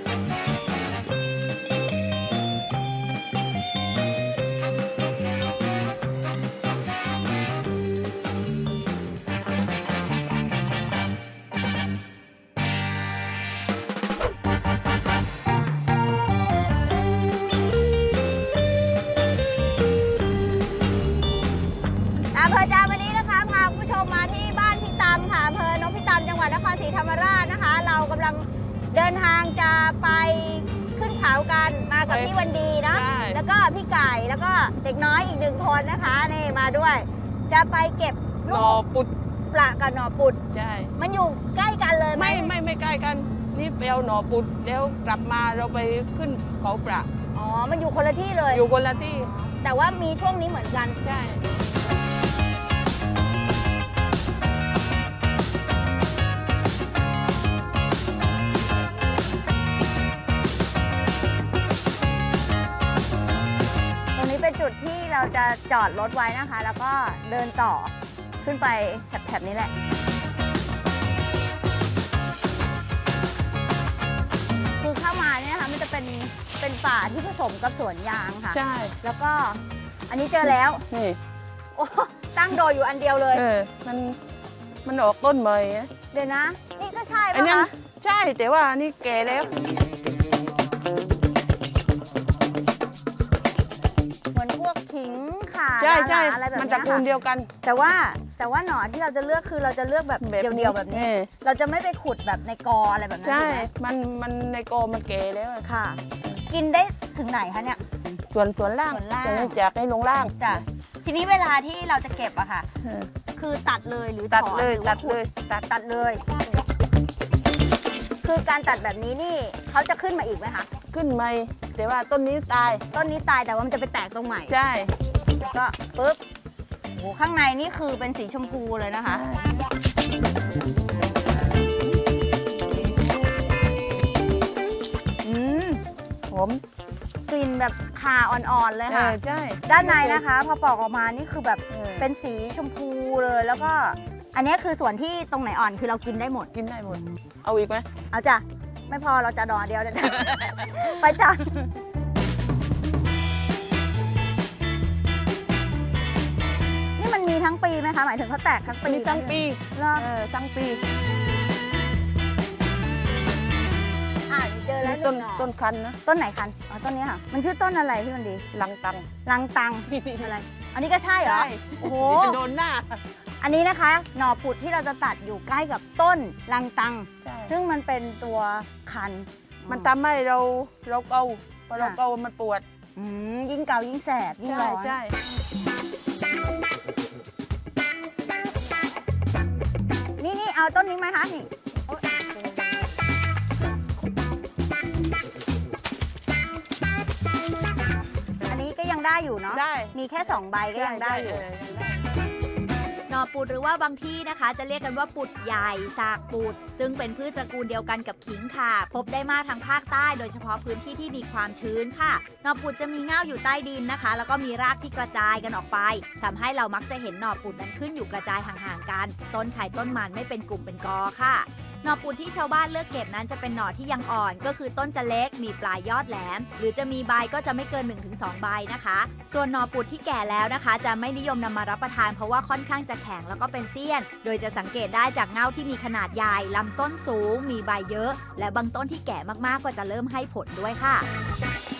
ธรรมราชนะคะ เรากำลังเดินทางจะไปขึ้นเขากันมากับไปพี่วันดีเนาะใช่ แล้วก็พี่ไก่แล้วก็เด็กน้อยอีกหนึ่งคนนะคะนี่มาด้วย จะไปเก็บหลูน่อกปุดปลากับหน่อปุด ใช่มันอยู่ใกล้กันเลยไหมไม่ไม่ไม่ใกล้กัน นี่ไปเอาหน่อปุดแล้วกลับมาเราไปขึ้นเขาประอ๋อ มันอยู่คนละที่เลย อยู่คนละที่แต่ว่ามีช่วงนี้เหมือนกัน ใช่ จุดที่เราจะจอดรถไว้นะคะ แล้วก็เดินต่อขึ้นไปแถบๆนี้แหละคือเข้ามาเนี่ยนะคะมันจะเป็นเป็นป่าที่ผสมกับสวนยางค่ะ ใช่ แล้วก็อันนี้เจอแล้วนี่โอ้ตั้งโดยอยู่อันเดียวเลยเออมันมันออกต้นใหม่อะเดี๋ยวนะ นี่ก็ใช่อันปะนี้คะใช่แต่ว่านี่แก่แล้ว ช่ใช่ดาราอะไรแบบมันเนี้ตระยกูลค่ะเดียวกัน แต่ว่าแต่ว่าหน่อที่เราจะเลือกคือเราจะเลือกแบบเดียวๆแบบนี้เออเราจะไม่ไปขุดแบบในกออะไรแบบนั้นใช่ถูกไหมมันมันในโกมันแก่แล้วอะค่ะ กินได้ถึงไหนคะเนี่ยส่วนส่วนล่างส่วนล่างจะจากให้ลงล่างจ้ะทีนี้เวลาที่เราจะเก็บอะค่ะเออคือตัดเลยหรือตัดถอนเลยหรือตัว่าดขุเลยตัดตัดเลย คือการตัดแบบนี้นี่เขาจะขึ้นมาอีกไหมคะขึ้นใหม่แต่ว่าต้นนี้ตาย ต้นนี้ตายแต่ว่ามันจะไปแตกตรงใหม่ ใช่ ก็ปึ๊บโอ้ข้างในนี่คือเป็นสีชมพูเลยนะคะ อืมผมกลิ่นแบบคาอ่อนๆเลยเอค่ะอใช่ ด้านในนะคะ พอปอกออกมานี่คือแบบเออเป็นสีชมพูเลยแล้วก็ อันนี้คือส่วนที่ตรงไหนอ่อนคือเรากินได้หมด กินได้หมด เอาอีกไหมเอาจ้ะ ไม่พอเราจะดอเดียวนะจ๊ะ ไปจ้ะ มีทั้งปีไหมคะ หมายถึงเขาแตกทั้งปีมีตั้งปีเหรอเออตั้งปีอะเจอแล้วหต้นึ่นงหน่อต้นคันนะ ต้นไหนคันอ๋อต้นนี้ค่ะ มันชื่อต้นอะไรพี่มันดีลังตังลังตังอะไร อันนี้ก็ใช่เหรอโอ้โหโดนหน้าอันนี้นะคะ หน่อปุดที่เราจะตัดอยู่ใกล้กับต้นลังตังใช่ซึ่งมันเป็นตัวคัน มันทำให้เราเราเกาพอเราเกามันปวดอืมยิ่งเกายิ่งแสบยิ่งใช่ร้อนใช่นี่นี่ เอาต้นนี้ไหมคะนี่โอ๊ยอันนี้ก็ยังได้อยู่เนาะได้ มีแค่2ใบก็ยังได้อยู่ ใช่ใช่ห น่อปูดหรือว่าบางที่นะคะ จะเรียกกันว่าปุดใหญ่สากปูดซึ่งเป็นพืชตระกูลเดียวกันกับขิงค่ะ พบได้มากทางภาคใต้ โดยเฉพาะพื้นที่ที่มีความชื้นค่ะหน่อปูดจะมีเง่าอยู่ใต้ดินนะคะ แล้วก็มีรากที่กระจายกันออกไปทำให้เรามักจะเห็นหน่อปูดนั้นขึ้นอยู่กระจายห่างๆกัน ต้นไข่ต้นมันไม่เป็นกลุ่มเป็นกอค่ะ หน่อปูดที่ชาวบ้านเลือกเก็บนั้นจะเป็นหน่อที่ยังอ่อน ก็คือต้นจะเล็กมีปลายยอดแหลม หรือจะมีใบก็จะไม่เกิน 1-2 ใบนะคะ ส่วนหน่อปูดที่แก่แล้วนะคะ จะไม่นิยมนำมารับประทานเพราะว่าค่อนข้างจะแข็งแล้วก็เป็นเสี้ยน โดยจะสังเกตได้จากเง่าที่มีขนาดใหญ่ลำต้นสูง มีใบเยอะ และบางต้นที่แก่มากๆก็จะเริ่มให้ผลด้วยค่ะ